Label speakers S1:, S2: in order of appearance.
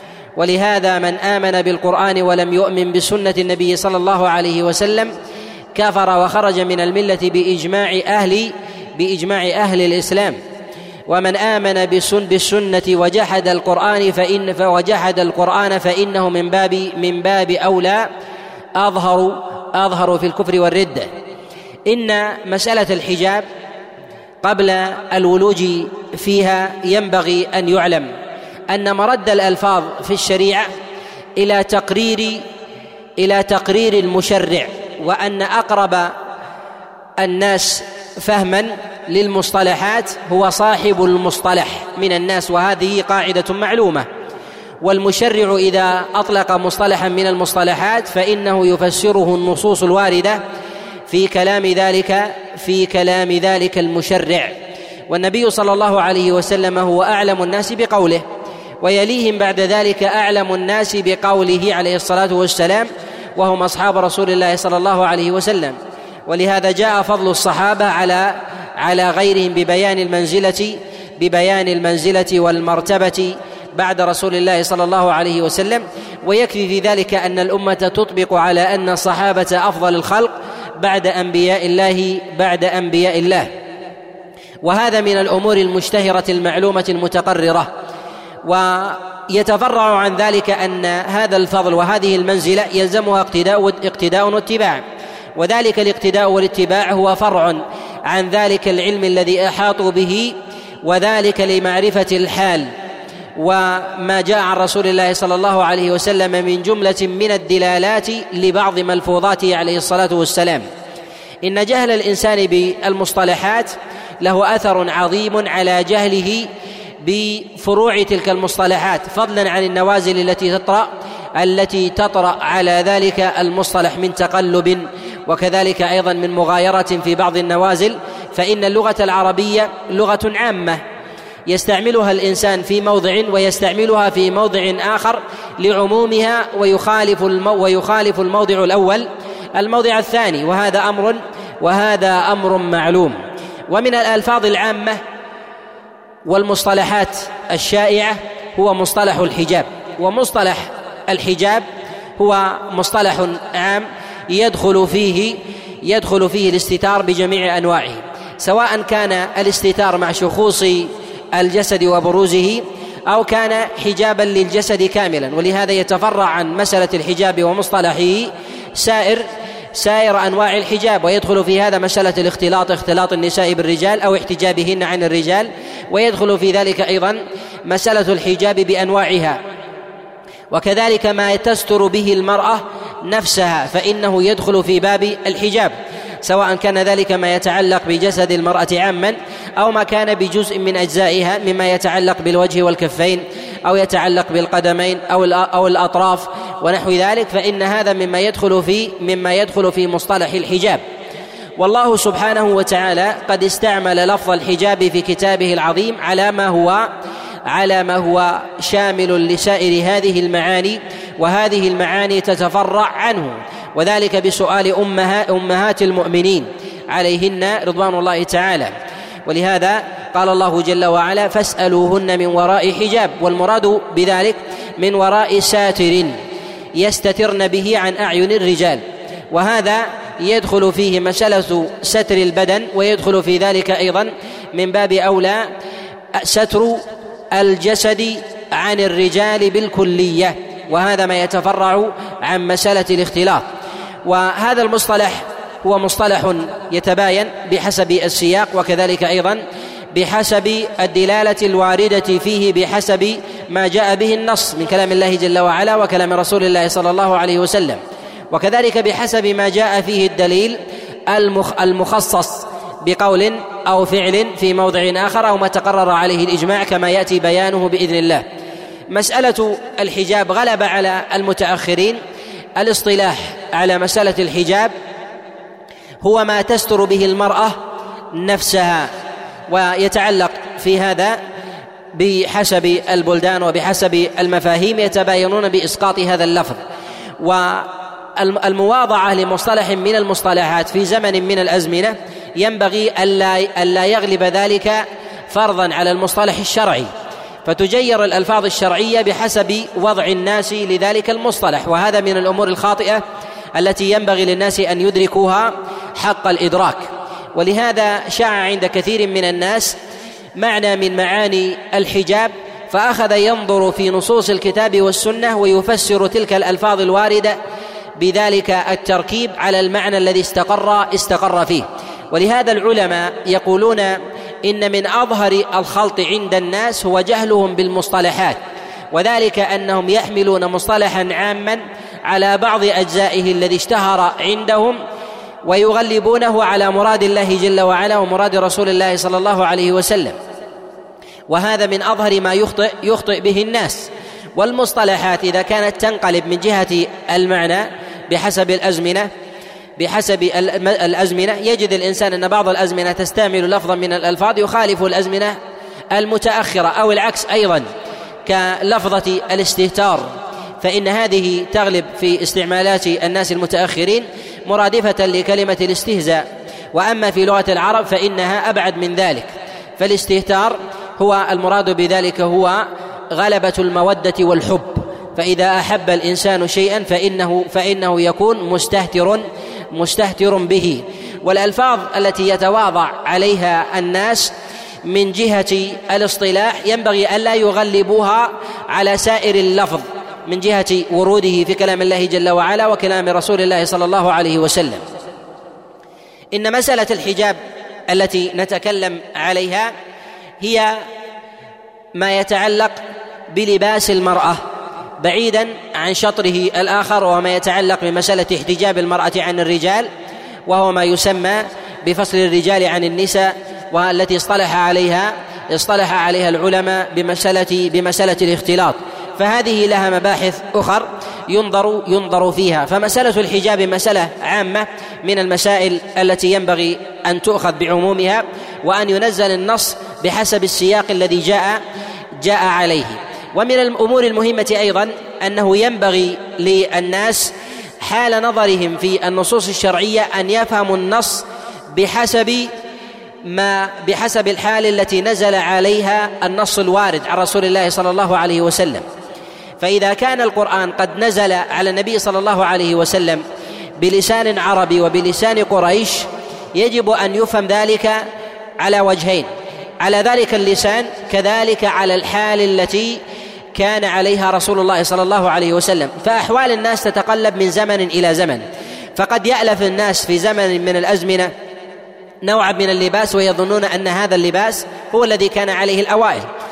S1: ولهذا من آمن بالقرآن ولم يؤمن بسنة النبي صلى الله عليه وسلم كفر وخرج من الملة بإجماع أهل بإجماع أهل الإسلام. ومن آمن بسن بالسنة وجحد القرآن فان فوجحد القرآن فإنه من باب من باب أولى اظهر أظهر في الكفر والرده إن مسألة الحجاب قبل الولوج فيها ينبغي أن يعلم أن مرد الألفاظ في الشريعة إلى تقرير إلى تقرير المشرع. وأن أقرب الناس فهما للمصطلحات هو صاحب المصطلح من الناس وهذه قاعدة معلومة. والمشرع إذا أطلق مصطلحا من المصطلحات فإنه يفسره النصوص الواردة في كلام ذلك في كلام ذلك المشرع. والنبي صلى الله عليه وسلم هو أعلم الناس بقوله ويليهم بعد ذلك أعلم الناس بقوله عليه الصلاة والسلام وهم أصحاب رسول الله صلى الله عليه وسلم. ولهذا جاء فضل الصحابة على على غيرهم ببيان المنزلة ببيان المنزلة والمرتبة بعد رسول الله صلى الله عليه وسلم. ويكفي في ذلك أن الأمة تطبق على أن الصحابة أفضل الخلق بعد أنبياء الله بعد أنبياء الله. وهذا من الأمور المشتهرة المعلومة المتقررة. ويتفرع عن ذلك أن هذا الفضل وهذه المنزلة يلزمها اقتداء اقتداء واتباع. وذلك الاقتداء والاتباع هو فرع عن ذلك العلم الذي أحاطوا به وذلك لمعرفة الحال. وما جاء عن رسول الله صلى الله عليه وسلم من جملة من الدلالات لبعض ملفوظاته عليه الصلاة والسلام. إن جهل الإنسان بالمصطلحات له أثر عظيم على جهله بفروع تلك المصطلحات فضلا عن النوازل التي تطرأ التي تطرأ على ذلك المصطلح من تقلب وكذلك أيضا من مغايرة في بعض النوازل فإن اللغة العربية لغة عامة يستعملها الإنسان في موضع ويستعملها في موضع آخر لعمومها ويخالف المو ويخالف الموضع الأول الموضع الثاني وهذا أمر وهذا أمر معلوم. ومن الألفاظ العامة والمصطلحات الشائعة هو مصطلح الحجاب. ومصطلح الحجاب هو مصطلح عام يدخل فيه يدخل فيه الاستتار بجميع أنواعه. سواء كان الاستتار مع شخوص الجسد وبروزه أو كان حجابا للجسد كاملا. ولهذا يتفرع عن مسألة الحجاب ومصطلحه سائر سائر أنواع الحجاب ويدخل في هذا مسألة الاختلاط اختلاط النساء بالرجال أو احتجابهن عن الرجال ويدخل في ذلك أيضا مسألة الحجاب بأنواعها. وكذلك ما تستر به المرأة نفسها فإنه يدخل في باب الحجاب سواء كان ذلك ما يتعلق بجسد المرأة عاما أو ما كان بجزء من أجزائها مما يتعلق بالوجه والكفين أو يتعلق بالقدمين أو أو الأطراف ونحو ذلك فإن هذا مما يدخل في مما يدخل في مصطلح الحجاب. والله سبحانه وتعالى قد استعمل لفظ الحجاب في كتابه العظيم على ما هو على ما هو شامل لسائر هذه المعاني وهذه المعاني تتفرع عنه. وذلك بسؤال أمها أمهات المؤمنين عليهن رضوان الله تعالى. ولهذا قال الله جل وعلا فاسألوهن من وراء حجاب والمراد بذلك من وراء ساتر يستترن به عن أعين الرجال. وهذا يدخل فيه مسألة ستر البدن ويدخل في ذلك أيضا من باب أولى ستر الجسد عن الرجال بالكلية وهذا ما يتفرع عن مسألة الاختلاط. وهذا المصطلح هو مصطلح يتباين بحسب السياق وكذلك أيضا بحسب الدلالة الواردة فيه بحسب ما جاء به النص من كلام الله جل وعلا وكلام رسول الله صلى الله عليه وسلم. وكذلك بحسب ما جاء فيه الدليل المخصص بقول أو فعل في موضع آخر أو ما تقرر عليه الإجماع كما يأتي بيانه بإذن الله. مسألة الحجاب غلب على المتأخرين الاصطلاح على مسألة الحجاب هو ما تستر به المرأة نفسها ويتعلق في هذا بحسب البلدان وبحسب المفاهيم يتباينون بإسقاط هذا اللفظ. والمواضعه لمصطلح من المصطلحات في زمن من الأزمنة ينبغي ألا ألا يغلب ذلك فرضا على المصطلح الشرعي. فتجير الألفاظ الشرعية بحسب وضع الناس لذلك المصطلح. وهذا من الأمور الخاطئة التي ينبغي للناس أن يدركوها حق الإدراك. ولهذا شاع عند كثير من الناس معنى من معاني الحجاب فأخذ ينظر في نصوص الكتاب والسنة ويفسر تلك الألفاظ الواردة بذلك التركيب على المعنى الذي استقر استقر فيه. ولهذا العلماء يقولون إن من أظهر الخلط عند الناس هو جهلهم بالمصطلحات وذلك أنهم يحملون مصطلحا عاما على بعض أجزائه الذي اشتهر عندهم ويغلبونه على مراد الله جل وعلا ومراد رسول الله صلى الله عليه وسلم. وهذا من أظهر ما يخطئ يخطئ به الناس. والمصطلحات إذا كانت تنقلب من جهة المعنى بحسب الأزمنة بحسب الأزمنة يجد الإنسان أن بعض الأزمنة تستعمل لفظا من الألفاظ يخالف الأزمنة المتأخرة أو العكس أيضا كلفظة الاستهتار. فإن هذه تغلب في استعمالات الناس المتأخرين مرادفة لكلمة الاستهزاء. وأما في لغة العرب فإنها أبعد من ذلك. فالاستهتار هو المراد بذلك هو غلبة المودة والحب. فإذا أحب الإنسان شيئا فانه فإنه يكون مستهتر مستهتر به. والألفاظ التي يتواضع عليها الناس من جهة الاصطلاح ينبغي ألا يغلبوها على سائر اللفظ. من جهة وروده في كلام الله جل وعلا وكلام رسول الله صلى الله عليه وسلم. إن مسألة الحجاب التي نتكلم عليها هي ما يتعلق بلباس المرأة بعيدا عن شطره الآخر وما يتعلق بمسألة احتجاب المرأة عن الرجال وهو ما يسمى بفصل الرجال عن النساء والتي اصطلح عليها اصطلح عليها العلماء بمسألة بمسألة الاختلاط. فهذه لها مباحث أخر ينظر ينظر فيها. فمسألة الحجاب مسألة عامة من المسائل التي ينبغي أن تؤخذ بعمومها وأن ينزل النص بحسب السياق الذي جاء جاء عليه. ومن الأمور المهمة أيضا أنه ينبغي للناس حال نظرهم في النصوص الشرعية أن يفهموا النص بحسب ما بحسب الحال التي نزل عليها النص الوارد عن رسول الله صلى الله عليه وسلم. فإذا كان القرآن قد نزل على النبي صلى الله عليه وسلم بلسان عربي وبلسان قريش يجب أن يفهم ذلك على وجهين. على ذلك اللسان كذلك على الحال التي كان عليها رسول الله صلى الله عليه وسلم. فأحوال الناس تتقلب من زمن إلى زمن. فقد يألف الناس في زمن من الأزمنة نوعا من اللباس ويظنون أن هذا اللباس هو الذي كان عليه الأوائل.